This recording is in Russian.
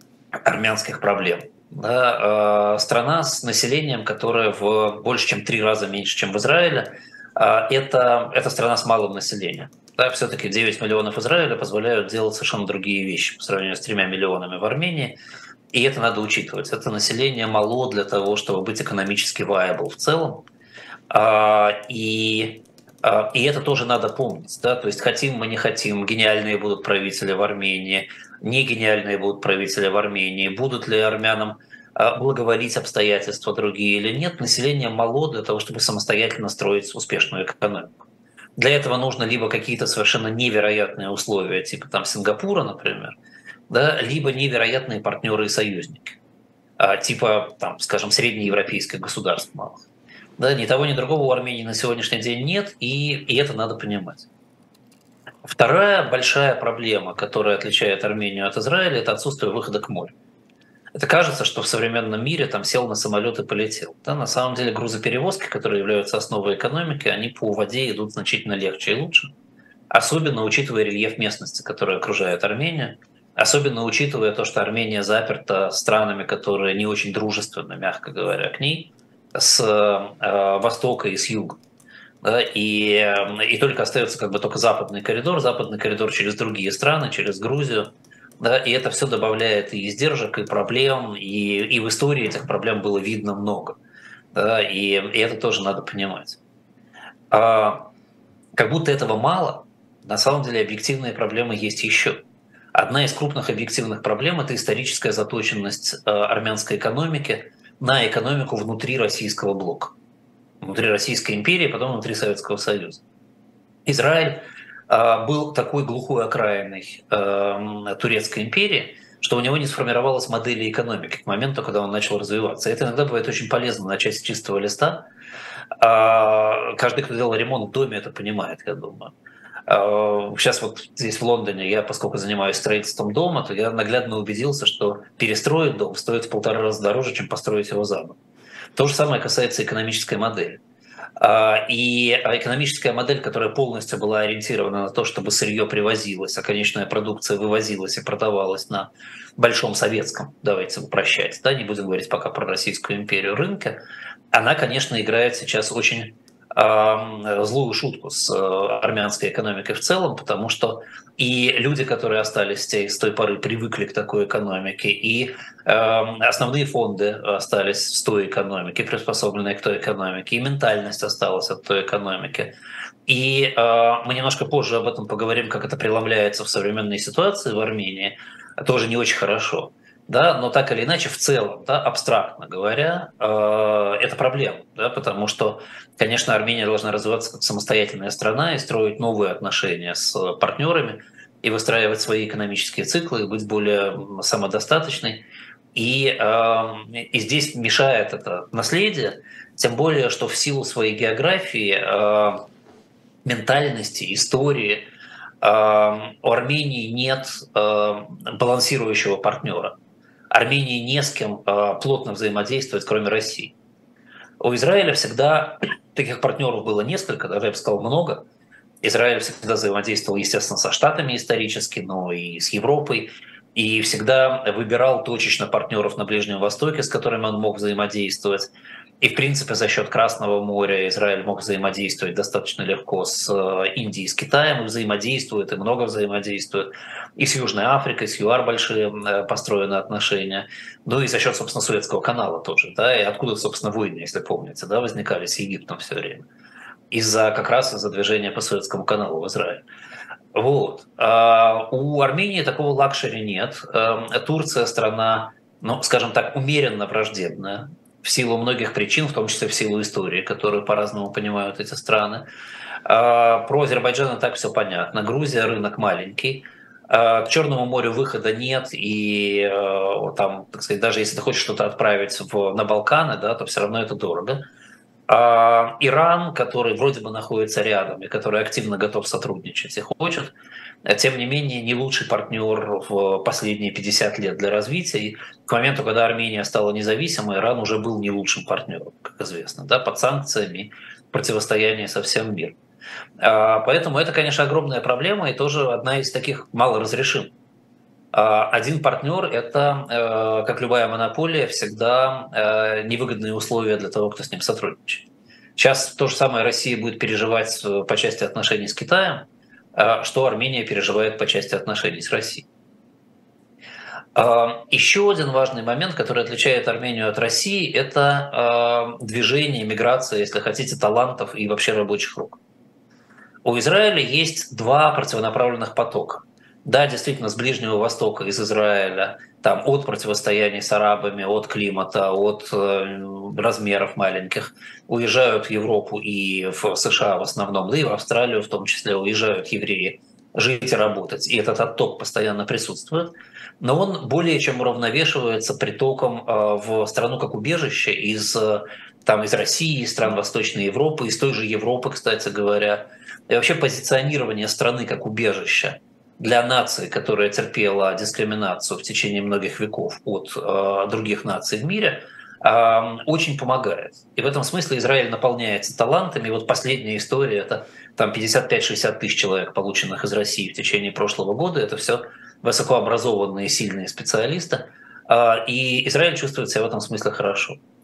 армянских проблем да, э, страна с населением, которое в больше, чем три раза меньше, чем в Израиле, э, это, это страна с малым населением. Да, все-таки 9 миллионов Израиля позволяют делать совершенно другие вещи по сравнению с тремя миллионами в Армении. И это надо учитывать. Это население мало для того, чтобы быть экономически viable в целом. А, и и это тоже надо помнить. Да? То есть хотим мы, не хотим, гениальные будут правители в Армении, не гениальные будут правители в Армении, будут ли армянам а, благоволить обстоятельства другие или нет, население мало для того, чтобы самостоятельно строить успешную экономику. Для этого нужно либо какие-то совершенно невероятные условия, типа там Сингапура, например, да, либо невероятные партнеры и союзники, а, типа, там, скажем, среднеевропейских государств малых. Да, ни того, ни другого у Армении на сегодняшний день нет, и, и это надо понимать. Вторая большая проблема, которая отличает Армению от Израиля, это отсутствие выхода к морю. Это кажется, что в современном мире там сел на самолет и полетел. Да, на самом деле грузоперевозки, которые являются основой экономики, они по воде идут значительно легче и лучше. Особенно учитывая рельеф местности, которая окружает Армению. Особенно учитывая то, что Армения заперта странами, которые не очень дружественны, мягко говоря, к ней, с э, востока и с юга да, и, эм, и только остается как бы только западный коридор, западный коридор через другие страны, через Грузию, да, и это все добавляет и издержек, и проблем, и, и в истории этих проблем было видно много, да, и, и это тоже надо понимать. А, как будто этого мало, на самом деле объективные проблемы есть еще. Одна из крупных объективных проблем – это историческая заточенность э, армянской экономики на экономику внутри российского блока внутри Российской империи, потом внутри Советского Союза. Израиль э, был такой глухой окраиной э, Турецкой империи, что у него не сформировалась модель экономики к моменту, когда он начал развиваться. Это иногда бывает очень полезно начать с чистого листа. А, каждый, кто делал ремонт в доме, это понимает, я думаю. Сейчас а, вот здесь в Лондоне, я поскольку занимаюсь строительством дома, то я наглядно убедился, что перестроить дом стоит в полтора раза дороже, чем построить его заново. То же самое касается экономической модели. А, и экономическая модель, которая полностью была ориентирована на то, чтобы сырье привозилось, а конечная продукция вывозилась и продавалась на большом советском, давайте упрощать, да, не будем говорить пока про Российскую империю, рынке, она, конечно, играет сейчас очень злую шутку с э, армянской экономикой в целом, потому что и люди, которые остались с той поры, привыкли к такой экономике, и основные фонды остались с той экономики, приспособленные к той экономике, и ментальность осталась от той экономики. И э, мы немножко позже об этом поговорим, как это преломляется в современной ситуации в Армении, тоже не очень хорошо да, но так или иначе в целом, да, абстрактно говоря, э, это проблема, да, потому что, конечно, Армения должна развиваться как самостоятельная страна и строить новые отношения с партнерами и выстраивать свои экономические циклы, и быть более самодостаточной. И, э, и здесь мешает это наследие, тем более, что в силу своей географии, э, ментальности, истории, э, у Армении нет э, балансирующего партнера. Армении не с кем а, плотно взаимодействовать, кроме России. У Израиля всегда таких партнеров было несколько, даже я бы сказал много. Израиль всегда взаимодействовал, естественно, со Штатами исторически, но и с Европой, и всегда выбирал точечно партнеров на Ближнем Востоке, с которыми он мог взаимодействовать. И, в принципе, за счет Красного моря Израиль мог взаимодействовать достаточно легко с э, Индией, с Китаем, и взаимодействует, и много взаимодействует. И с Южной Африкой, с ЮАР большие э, построены отношения. Ну и за счет, собственно, Суэцкого канала тоже. Да, и откуда, собственно, войны, если помните, да, возникали с Египтом все время. Из-за как раз из-за движения по Суэцкому каналу в Израиль. Вот. А у Армении такого лакшери нет. Эм, Турция страна, ну, скажем так, умеренно враждебная в силу многих причин, в том числе в силу истории, которую по-разному понимают эти страны. А, про Азербайджан и так все понятно. Грузия рынок маленький. А, к Черному морю выхода нет, и а, там, так сказать, даже если ты хочешь что-то отправить в, на Балканы, да, то все равно это дорого. Иран, который вроде бы находится рядом и который активно готов сотрудничать и хочет, а тем не менее не лучший партнер в последние 50 лет для развития. И к моменту, когда Армения стала независимой, Иран уже был не лучшим партнером, как известно, да, под санкциями противостояние со всем миром. А, поэтому это, конечно, огромная проблема и тоже одна из таких малоразрешимых. А, один партнер – это, э, как любая монополия, всегда э, невыгодные условия для того, кто с ним сотрудничает. Сейчас то же самое Россия будет переживать э, по части отношений с Китаем – а, что Армения переживает по части отношений с Россией. А, еще один важный момент, который отличает Армению от России, это а, движение, миграция, если хотите, талантов и вообще рабочих рук. У Израиля есть два противонаправленных потока. Да, действительно, с Ближнего Востока, из Израиля, там от противостояний с арабами, от климата, от э, размеров маленьких, уезжают в Европу и в США в основном, да и в Австралию в том числе уезжают евреи жить и работать. И этот отток постоянно присутствует. Но он более чем уравновешивается притоком э, в страну как убежище из, там, из России, из стран Восточной Европы, из той же Европы, кстати говоря. И вообще позиционирование страны как убежища для нации, которая терпела дискриминацию в течение многих веков от э, других наций в мире, э, очень помогает. И в этом смысле Израиль наполняется талантами. Вот последняя история – это там 55-60 тысяч человек, полученных из России в течение прошлого года. Это все высокообразованные, сильные специалисты. Э, и Израиль чувствует себя в этом смысле хорошо.